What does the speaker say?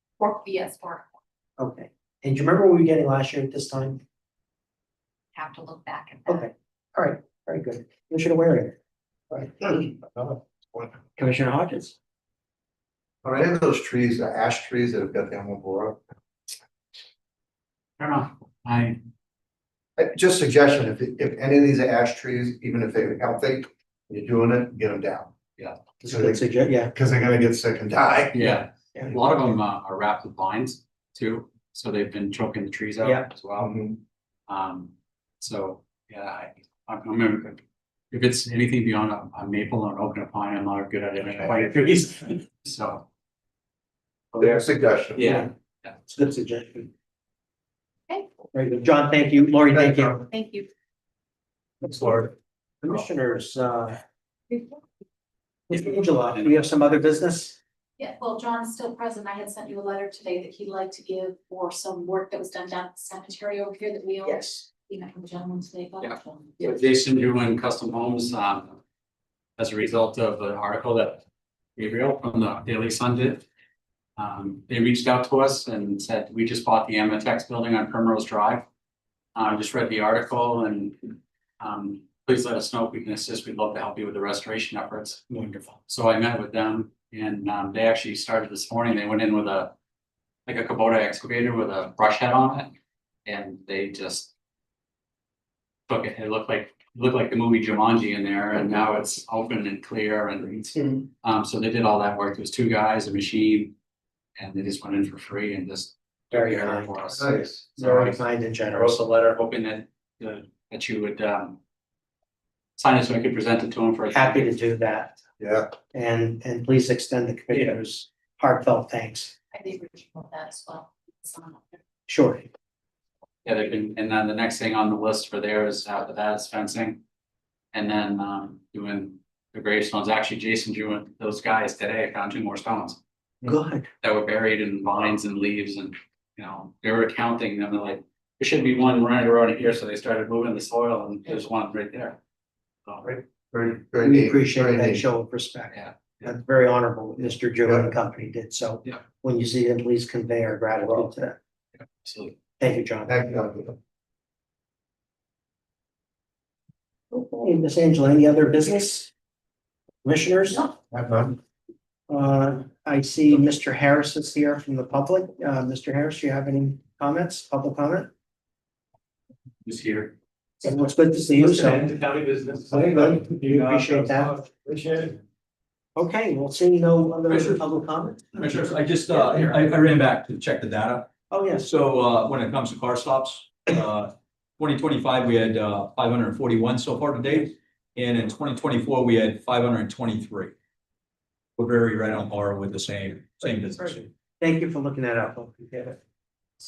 Four, yes, four, Okay, and do you remember what we were getting last year at this time? have to look back at that. Okay, all right, very good. Commissioner Waring. All right, Commissioner Hodges. Are any of those trees, the ash trees that have got the animal blower? I don't know, I, Uh, Just suggestion, if, if any of these are ash trees, even if they're healthy, you're doing it, get them down. This is a good suggestion, yeah. Because they're gonna get sick and die. yeah, Yeah. a lot of them uh, are wrapped with vines too, so they've been choking the trees out Yeah. as well. Um, Um, so, yeah, I, I'm, I'm, gonna- if it's anything beyond a a maple or an oak pine, I'm not good at identifying trees, so. their suggestion. Yeah, It's a good suggestion. Okay. Very good. John, thank you. Lori, thank you. Thank you. Thanks, Lord. Commissioners, uh, Mr. Angela, do you have some other business? Yeah, well, John's still present. I had sent you a letter today that he'd like to give for some work that was done down at the cemetery over here that we own. Yes. You know, from the gentleman today, but. Yeah. um, So Jason Drewen Custom Homes, um, as a result of an article that Gabriel from the Daily Sun did. Um, they reached out to us and said, we just bought the Amatex building on Primrose Drive. I just read the article and, um, please let us know if we can assist. We'd love to help you with the restoration efforts. Wonderful. So I met with them and, um, they actually started this morning. They went in with a, like a Kubota excavator with a brush head on it. And they just took it, it looked like, it looked like the movie Jumanji in there, and now it's open and clear and. Mhm. Um, so they did all that work, there was two guys, a machine, and they just went in for free and just. took Very care of kind. it For us. Nice. So Very I kind and I generous. wrote a letter hoping that, uh, that you would, um. Sign it so I could present it to them for. a- Happy to do that. Yeah, And, and please extend the commissioners heartfelt thanks. I think we should put that as well. It's on there. Sure. Yeah, they've been, and then the next thing on the list for there is after that is fencing. And then, um, doing the gravestones, actually Jason drew those guys today, I found two more stones. Good. that were buried in vines and leaves and, you know, they were counting them, they're like, there should be one running around here, so they started moving the soil and there's one right there. Oh, So, very, very We neat. appreciate very that neat. show of respect. Yeah. That's very honorable, what Mr. Joe and company did. So Yeah. when you see them, please convey our gratitude to them. absolutely. Thank you, John. Thank you. Okay, Miss Angela, any other business? Commissioners? Have fun. Uh, I see Mr. Harris is here from the public. Uh, Mr. Harris, do you have any comments, public comment? Who's here? And it's good to see you, so. county business. Very good. We appreciate that. Appreciate it. Okay, well, seeing no other Commissioner. public comment? Commissioners, I just, uh, I, I ran back to check the data. Oh, yes. So, uh, when it comes to car stops, uh, twenty twenty-five, we had, uh, five hundred and forty-one so far to date. And in twenty twenty-four, we had five hundred and twenty-three. We're very right on par with the same, same business. Thank you for looking that up. Hope you get it.